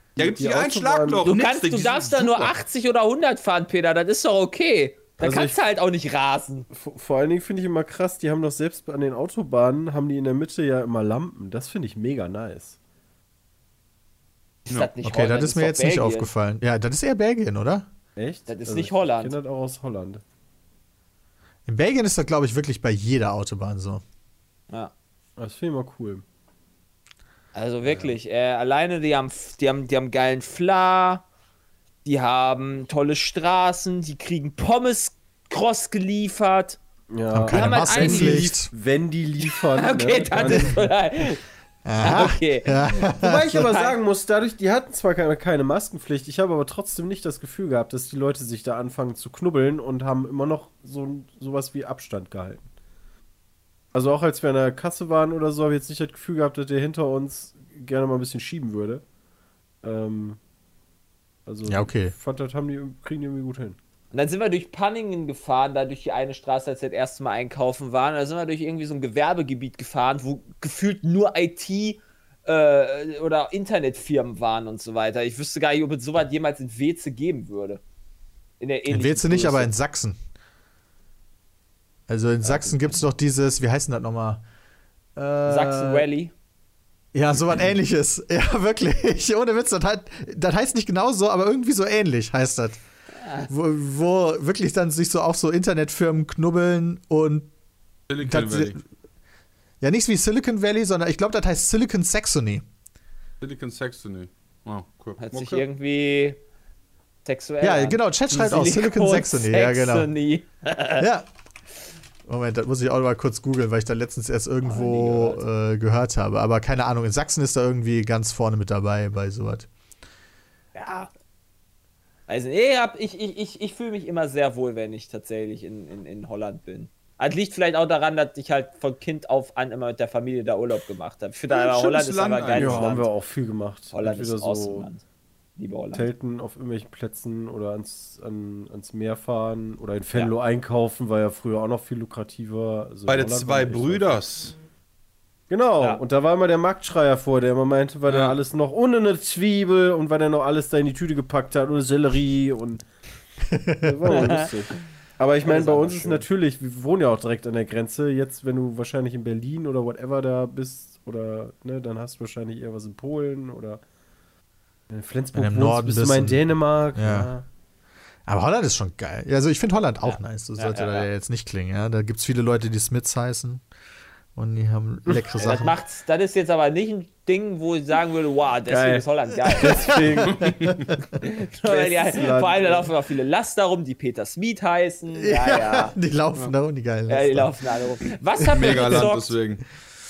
Da gibt es hier ein Schlagloch. Du, kannst, du darfst da nur super. 80 oder 100 fahren, Peter. Das ist doch okay. Da Also kannst ich- du halt auch nicht rasen. Vor, vor allen Dingen finde ich immer krass, die haben doch selbst an den Autobahnen, haben die in der Mitte ja immer Lampen. Das finde ich mega nice. Ist Ja. das nicht Okay, Holland? das ist mir doch jetzt nicht Belgien. aufgefallen. Ja, das ist eher Belgien, oder? Echt? Das ist Also nicht ich Holland. Ich kenne das auch aus Holland. In Belgien ist das, glaube ich, wirklich bei jeder Autobahn so. Ja. Das finde ich mal cool. Also wirklich, äh, alleine die haben, die haben, die haben geilen Fla, die haben tolle Straßen, die kriegen Pommes Cross geliefert. Ja, Haben keine haben halt Maskenpflicht. wenn die liefern. Okay, ne? das ist vielleicht. Aha. Okay. Wobei ich aber sagen muss, dadurch, die hatten zwar keine, keine Maskenpflicht, ich habe aber trotzdem nicht das Gefühl gehabt, dass die Leute sich da anfangen zu knubbeln und haben immer noch so sowas wie Abstand gehalten. Also auch als wir an der Kasse waren oder so, habe ich jetzt nicht das Gefühl gehabt, dass der hinter uns gerne mal ein bisschen schieben würde. Ähm, also Ja, okay. ich fand, das haben die, kriegen die irgendwie gut hin. Und dann sind wir durch Panningen gefahren, da durch die eine Straße, als wir das erste Mal einkaufen waren. Da sind wir durch irgendwie so ein Gewerbegebiet gefahren, wo gefühlt nur IT äh, oder Internetfirmen waren und so weiter. Ich wüsste gar nicht, ob es sowas jemals in Weze geben würde. In der In Weze nicht, Größe. aber in Sachsen. Also in Sachsen gibt es doch dieses, wie heißt denn das nochmal? Äh, Sachsen Rally. Ja, so was ähnliches. Ja, wirklich. Ohne Witz, das, halt, das heißt nicht genau so, aber irgendwie so ähnlich heißt das. Wo, wo wirklich dann sich so auch so Internetfirmen knubbeln und Silicon das, Valley. ja nicht wie Silicon Valley, sondern ich glaube, das heißt Silicon Saxony. Silicon Saxony. Oh, cool. Hört sich Okay. irgendwie sexuell Ja, genau, Chat schreibt auch Silicon Saxony, ja, genau. Saxony. Ja. Moment, das muss ich auch mal kurz googeln, weil ich da letztens erst irgendwo nie äh, gehört habe. Aber keine Ahnung, in Sachsen ist da irgendwie ganz vorne mit dabei bei sowas. Ja. Also, ich, hab- ich, ich, ich, ich fühle mich immer sehr wohl, wenn ich tatsächlich in, in, in Holland bin. Das liegt vielleicht auch daran, dass ich halt von Kind auf an immer mit der Familie da Urlaub gemacht habe. Ich finde, Ja, aber Holland ist aber ein geiles Ja, haben wir auch viel gemacht. Holland ist Entweder so awesome Land. Liebe Holland. Zelten auf irgendwelchen Plätzen oder ans, an, ans Meer fahren oder in Venlo einkaufen, war ja früher auch noch viel lukrativer. Also Bei den zwei Brüders. Genau, Ja. und da war immer der Marktschreier vor, der immer meinte, weil Ja. er alles noch ohne eine Zwiebel und weil er noch alles da in die Tüte gepackt hat, ohne Sellerie und. Aber ich Ja, meine, bei uns ist schön. natürlich, wir wohnen ja auch direkt an der Grenze. Jetzt, wenn du wahrscheinlich in Berlin oder whatever da bist, oder, ne, dann hast du wahrscheinlich eher was in Polen oder in Flensburg Wenn du im Norden bist du mal in Dänemark. Ja. Ja. Aber Holland ist schon geil. Ja, Also ich finde Holland auch nice. So Ja, sollte ja, da ja. jetzt nicht klingen. Ja? Da gibt es viele Leute, die Smiths heißen. Und die haben leckere Ja, das, Sachen. macht's, das ist jetzt aber nicht ein Ding, wo ich sagen würde, wow, deswegen Geil. ist Holland geil. Deswegen, Bestes Land. vor allem da laufen auch viele Laster rum, die Peter Smith heißen. Ja, ja. Die laufen da und die geilen Ja, die Laster. laufen alle rum. Was haben wir Mega Land gezockt? deswegen.